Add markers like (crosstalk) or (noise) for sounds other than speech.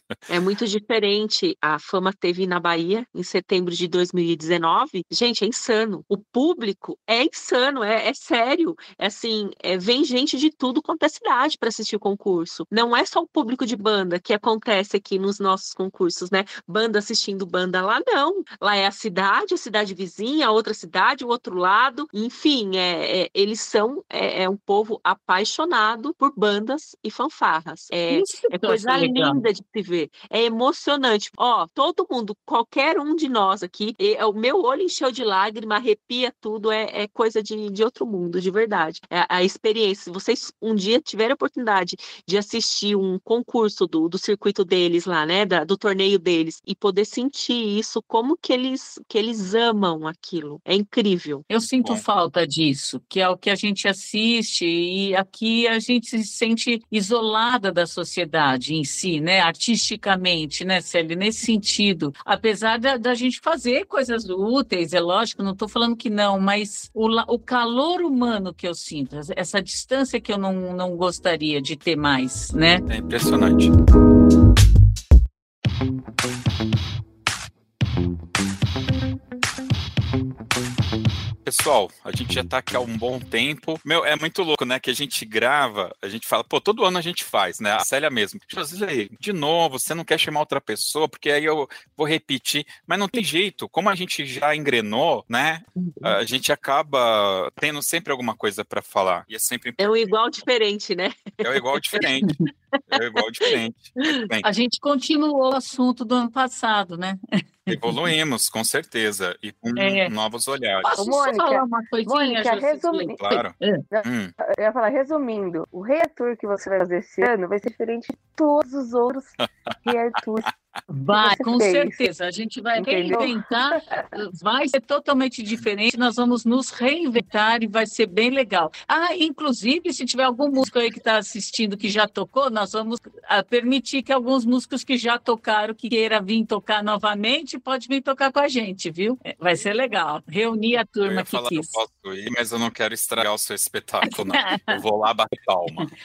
É muito diferente. A fama teve na Bahia em setembro de 2019. Gente, é insano. O público é insano, é, é sério. É assim, é, vem gente de tudo quanto é cidade para assistir o concurso. Não é só o público de banda que acontece aqui nos nossos concursos, né? Banda assistindo banda lá, não. Lá é a cidade, a cidade vizinha, a outra cidade, o outro lado. Enfim, é, é- eles são é, é um povo apaixonado por bandas e fanfarras. É, é coisa legal. linda de se ver. É emocionante. Ó, todo mundo, qualquer um de nós aqui, e- é, o meu olho encheu de lágrima, arrepia tudo, é, é coisa de, de outro mundo, de verdade. É a experiência. Se vocês um dia tiverem a oportunidade de assistir um concurso do, do circuito deles lá, né, da- do torneio deles, e poder sentir isso, como que eles, que eles amam aquilo. É incrível. Eu sinto Bom. falta disso, que é o que a gente assiste, e aqui a gente se sente isolada da sociedade em si, né? Artisticamente, né, Célia? Nesse sentido. Apesar da, da gente fazer coisas úteis, é lógico, não estou falando que não, mas o, o calor humano que eu sinto, essa distância que eu não, não gostaria de ter mais, né? É impressionante. Pessoal, a gente já tá aqui há um bom tempo. Meu, é muito louco, né? Que a gente grava, a gente fala, pô, todo ano a gente faz, né? A Célia mesmo. Josilei, de novo, você não quer chamar outra pessoa, porque aí eu vou repetir. Mas não tem jeito, como a gente já engrenou, né? A gente acaba tendo sempre alguma coisa para falar. E é sempre É um igual diferente, né? é o igual diferente. (laughs) É igual diferente. Bem. A gente continuou o assunto do ano passado, né? Evoluímos, com certeza, e com É. novos olhares. Posso só Mônica, falar uma coisinha, Mônica, Josilei? resumi- Claro. É. Hum, Eu ia falar, resumindo, o Rei Arthur que você vai fazer esse ano vai ser diferente de todos os outros Rei Arthur. Vai, com fez. certeza. A gente vai Entendeu? reinventar, (laughs) vai ser totalmente diferente. Nós vamos nos reinventar e vai ser bem legal. Ah, inclusive, se tiver algum músico aí que está assistindo que já tocou, nós vamos ah, permitir que alguns músicos que já tocaram, que queira vir tocar novamente, pode vir tocar com a gente, viu? É, Vai ser legal. Reunir a eu turma que falar que eu quis. posso ir, mas eu não quero estragar o seu espetáculo, não. (laughs) Eu vou lá bater palma.